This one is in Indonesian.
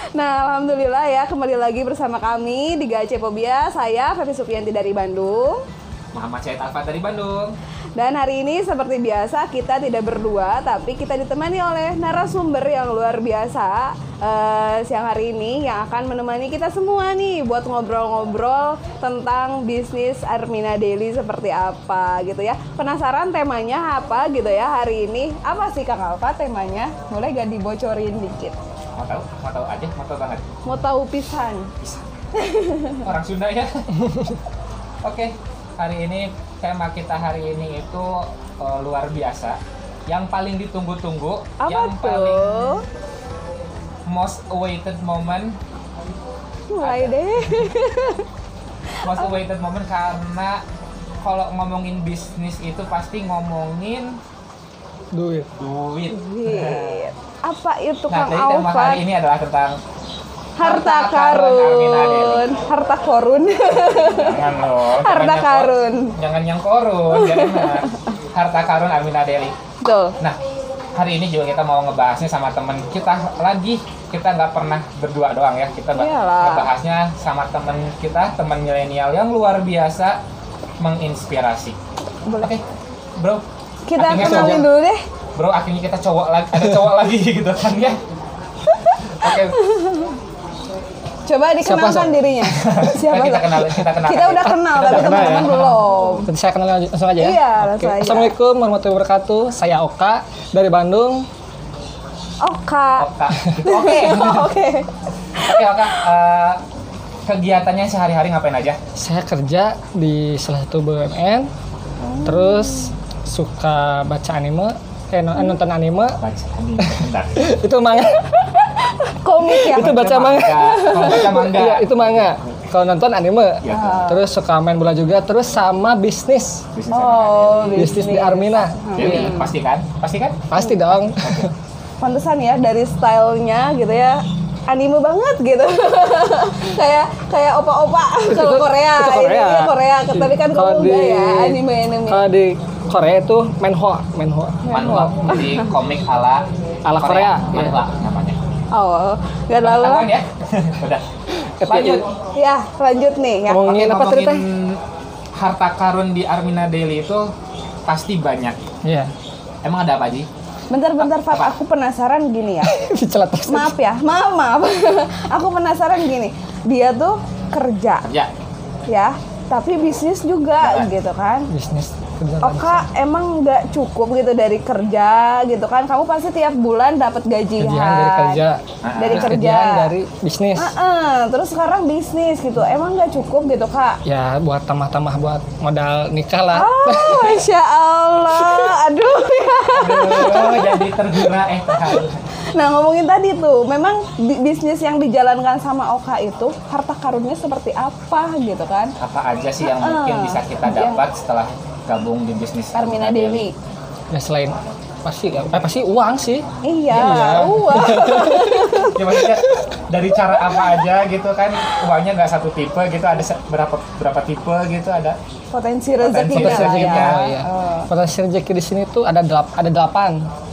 Nah, alhamdulillah ya kembali lagi bersama kami di Gace Pobia. Saya Fevi Supianti dari Bandung. Muhammad Syed Alfa dari Bandung Dan hari ini seperti biasa kita tidak berdua, tapi kita ditemani oleh narasumber yang luar biasa eh, siang hari ini yang akan menemani kita semua nih buat ngobrol-ngobrol tentang bisnis Armina Daily seperti apa gitu ya. Penasaran temanya apa gitu ya hari ini? Apa sih Kang Alfa temanya? Boleh gak dibocorin dikit? mau tahu mau tahu aja mau tahu banget Mau tahu pisan? bisa orang Sunda ya oke hari ini tema kita hari ini itu eh, luar biasa yang paling ditunggu-tunggu Apa yang tuh? paling most awaited moment Mulai deh. most awaited moment karena kalau ngomongin bisnis itu pasti ngomongin duit duit Wih, Apa itu nah Kang jadi tema Alfa? hari ini adalah tentang Harta karun. Harta korun. Jangan loh. Harta karun. Jangan yang korun, jangan. Harta karun Armina Deli. Betul. Nah, hari ini juga kita mau ngebahasnya sama temen kita lagi. Kita nggak pernah berdua doang ya. Kita Iyalah. ngebahasnya sama temen kita, temen milenial yang luar biasa menginspirasi. Boleh. Oke, bro. Kita kenalin dulu deh. Bro, akhirnya kita cowok lagi, ada cowok lagi gitu kan ya. Oke, Coba dikenalkan Siapa, dirinya. Siapa? kita kenal, kita kenal. Kita udah kenal, Kita tapi teman-teman ya. belum. Saya kenal langsung aja ya Iya, aja. Assalamualaikum warahmatullahi wabarakatuh saya Oka dari Bandung Oh. Oka. Itu oke. Oke. Oke, Oka. Eh, kegiatannya sehari-hari ngapain aja? saya kerja di salah satu BUMN terus suka baca anime eh no- nonton anime Baca anime. Bentar. itu manga Komik ya. itu baca manga. Kalau baca manga. Iya, itu manga. Kalau nonton anime. Iya, terus suka main bola juga. Terus sama bisnis. Bisnis Oh, bisnis. Di Armina. Jadi, pasti kan? Pasti kan? pasti dong. Pantesan ya dari stylenya gitu ya anime banget gitu. Kayak kayak opa-opa kalau Korea itu Korea. ini ya Korea tapi kan Kalau kamu di- enggak ya anime anime. kalau di Korea itu manhwa manhwa Manhwa. Jadi komik ala Ala Korea, Manhwa namanya. Oh nggak lalu Tahuan ya? Udah. Lanjut. ya lanjut nih ya. Ngomongin apa cerita? harta karun di Armina Daily itu pasti banyak. iya. Emang ada apa aja? bentar-bentar Fat. Aku penasaran gini ya. Maaf ya maaf maaf. Aku penasaran gini. Dia tuh kerja. Ya. ya tapi bisnis juga Ya. gitu kan? Bisnis Oka emang nggak cukup gitu dari kerja gitu kan? Kamu pasti tiap bulan dapat gajian. Kerjaan dari kerja. Dari Terus kerja. kerjaan dari bisnis. Heeh, terus sekarang bisnis gitu. Emang nggak cukup gitu kak? Ya buat tambah-tambah buat modal nikah lah. Oh masya allah. Aduh ya. Oh, jadi tergura eh. Nah ngomongin tadi tuh memang bi- bisnis yang dijalankan sama Oka itu harta karunnya seperti apa gitu kan? Apa aja sih yang mungkin bisa kita Yang- dapat setelah gabung di bisnis Armina Dewi. Ya selain pasti eh, pasti uang sih. Iya Iya. uang. Ya maksudnya dari cara apa aja gitu kan uangnya nggak satu tipe gitu ada berapa berapa tipe gitu ada potensi rezekinya Potensi lah ya? Oh, iya. Oh. potensi rezeki di sini tuh ada delap ada delapan